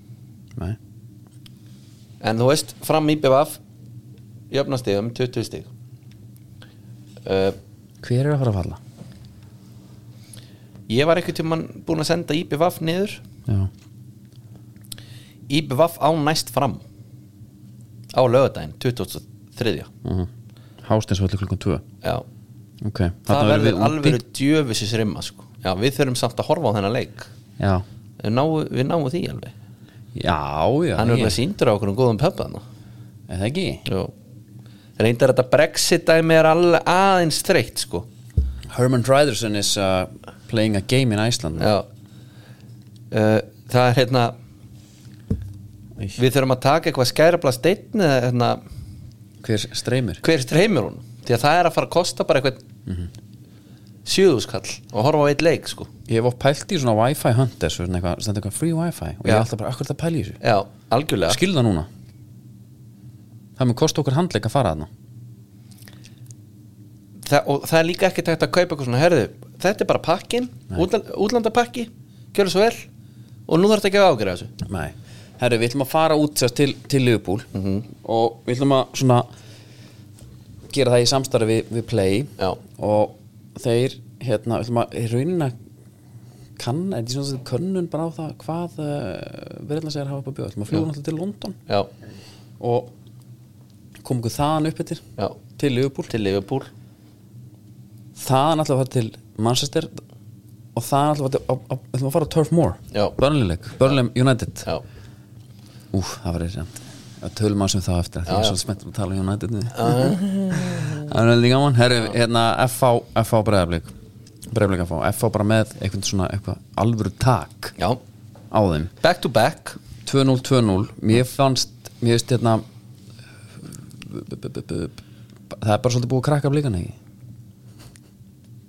Nei. En þú veist, fram IBVF jöfnastigum, 20 stig uh, hver er að fara að falla? Ég var eitthvað tímann búin að senda IBVF niður Já. IBVF á næst fram á lögadaginn 2003 Mm. hástinsvöldu klukkan 2 Já, ok, það þarna verðum verður við alveg úti. djöfisins rimma sko. Já, við þurfum samt að horfa á þennan leik já, Við náum, við náum því alveg já, já Hann er ég- alveg síndur á okkur um góðum pöppan er það ekki? Reyndar þetta Brexit dæmi er alveg aðeins þreytt sko. Herman Ryderson is uh, playing a game in Iceland Já uh, Það er hérna Við þurfum að taka eitthvað skærabla steinn eða hérna hver streymir? hver streymir hún því að það er að fara að kosta bara eitthvað mm sjöðuskall og horfa á eitt leik sko. ég hef oft pælt í svona wifi hunters svona eitthvað, stendur eitthvað free wifi og ég Já. er alltaf bara, akkur það pæli í þessu já, algjörlega skilða núna það mun kosta okkur handleik að fara þarna Þa, og það er líka ekkert hægt að kaupa eitthvað svona herðu, þetta er bara pakkin, útland, útlandapakki gjörðu svo vel og nú þarf þetta ekki að ágæra þessu Nei, herru, við ætlum að fara út sérst til, til Liverpool Mhm. og við ætlum að svona gera það í samstarfi við, við Play Já. og þeir, hérna, við ætlum að í rauninni að kann, er því svona sem könnun bara á það hvað uh, verðla segir að hafa upp að bjóða, ætlum að fljúa náttúrulega til London já, og kom okkur þaðan upp eftir já, til Liverpool, til Liverpool þaðan ætlum að fara til Manchester og þaðan ætlum að, að, að, ætlum að fara á Turf Moor Já. Burnley-leik, Burnley United já, Úf, það var reynd að tölum að sem það á eftir því ég er svo smettur að tala um United nú. það er veldig gaman Herru, hérna FH, FH bregðarblik bregðarblik FH, FH bara með eitthvað svona eitthvað alvöru tak já á þeim back to back 2-0, 2-0, mér fannst mér veist hérna b- b- b- b- það er bara svolítið búið að krakka blikan ekki